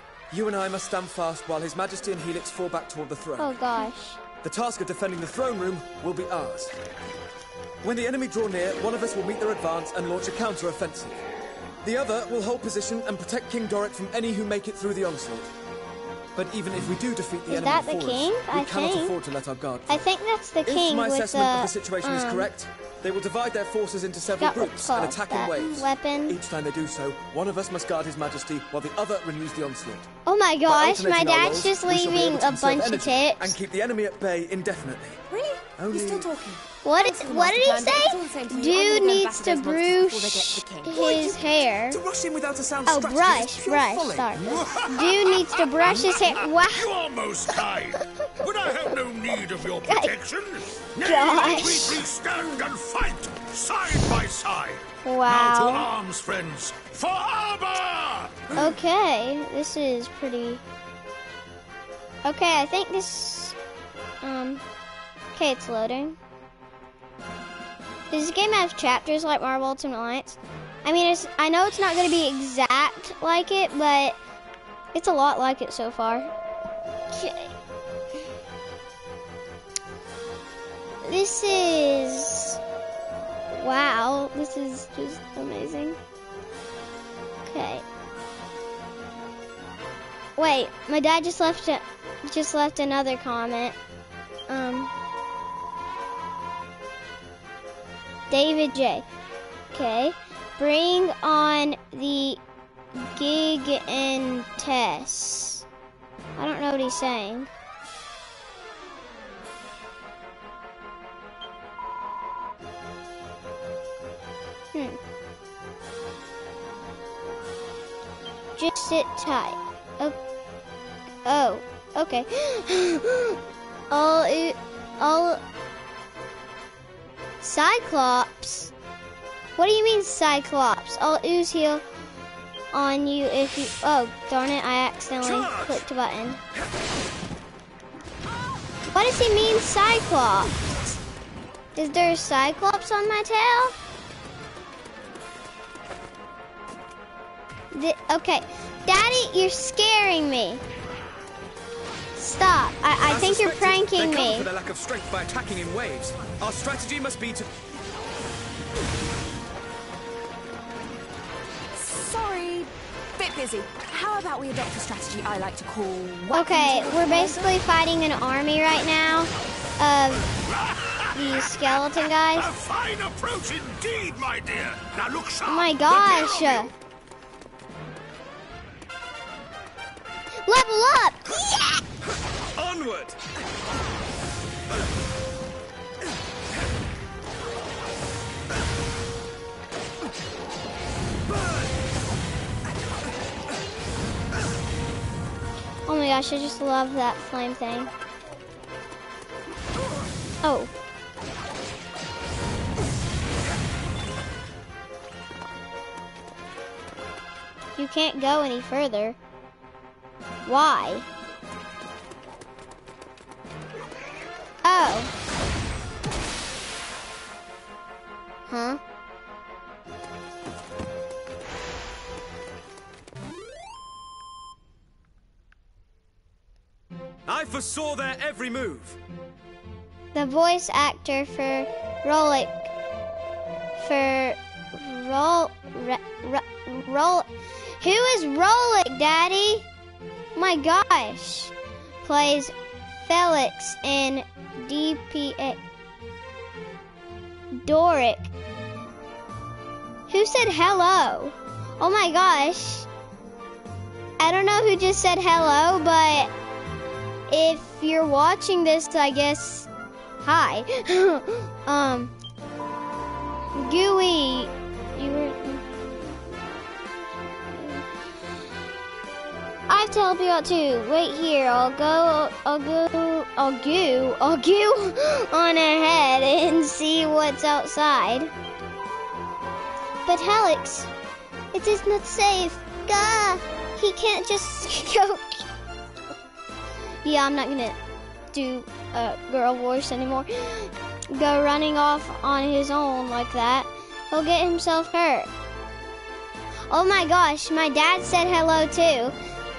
You and I must stand fast while His Majesty and Healix fall back toward the throne. Oh gosh. The task of defending the throne room will be ours. When the enemy draw near, one of us will meet their advance and launch a counter-offensive. The other will hold position and protect King Doric from any who make it through the onslaught. But even if we do defeat the Is enemy that the for us, king? we I cannot think. afford to let our guard I think that's the If king my with assessment the, of the situation is um, correct, they will divide their forces into several groups and attack in waves. weapon. Each time they do so, one of us must guard His Majesty while the other renews the onslaught. Oh my gosh, my dad's roles, just we shall be leaving a bunch of energy tips. and keep the enemy at bay indefinitely. Really? Only- You're still talking. What, Thanks for the what did he master plan, but it's all the say? same to me. I'm Dude needs to to those monsters brush before they get to the king. his hair. To rush in without a sound Oh, brush, brush, sorry. Dude needs to brush his hair. Wow. You are most kind, but I have no need of your protection. Nay, Gosh. let we stand and fight side by side. Now to Wow. arms, friends, for armor! Okay, this is pretty. Okay, I think this. Um. Okay, it's loading. Does this game have chapters like Marvel Ultimate Alliance? I mean, it's. I know it's not going to be exact like it, but it's a lot like it so far. Okay. This is. Wow, this is just amazing. Okay. Wait, my dad just left a, just left another comment. Um David Jaye. Okay. Bring on the gig and Tess. I don't know what he's saying. Hmm. Just sit tight. Oh, oh okay. all, all. Cyclops. What do you mean, Cyclops? I'll ooze heal on you if you. Oh, darn it! I accidentally Charge! clicked a button. What does he mean, Cyclops? Is there a Cyclops on my tail? Th- okay, Daddy, you're scaring me. Stop! I, I think you're pranking they cover me. for their lack of strength by attacking in waves. Our strategy must be to. Sorry, bit busy. How about we adopt a strategy I like to call... Okay, we're Commander? basically fighting an army right now of these skeleton guys. A fine approach indeed, my dear. Now look sharp. Oh my gosh! of. Level up! Yeah! Onward! Oh my gosh, I just love that flame thing. Oh. You can't go any further. Why? Oh. Huh? I foresaw their every move. the voice actor for Rolik for Rol Ro- Ro- Rol Who is Rolik, Daddy? My gosh. Plays Felix in DPA Doric. Who said hello? Oh my gosh. I don't know who just said hello, but if you're watching this, I guess, hi. um, Gooey, you were. I help you out too. Wait here. I'll go. I'll go. I'll go. I'll go on ahead and see what's outside. But Healix, it is not safe. Gah! He can't just go. Yeah, I'm not gonna do a girl voice anymore. Go running off on his own like that. He'll get himself hurt. Oh my gosh, my dad said hello too.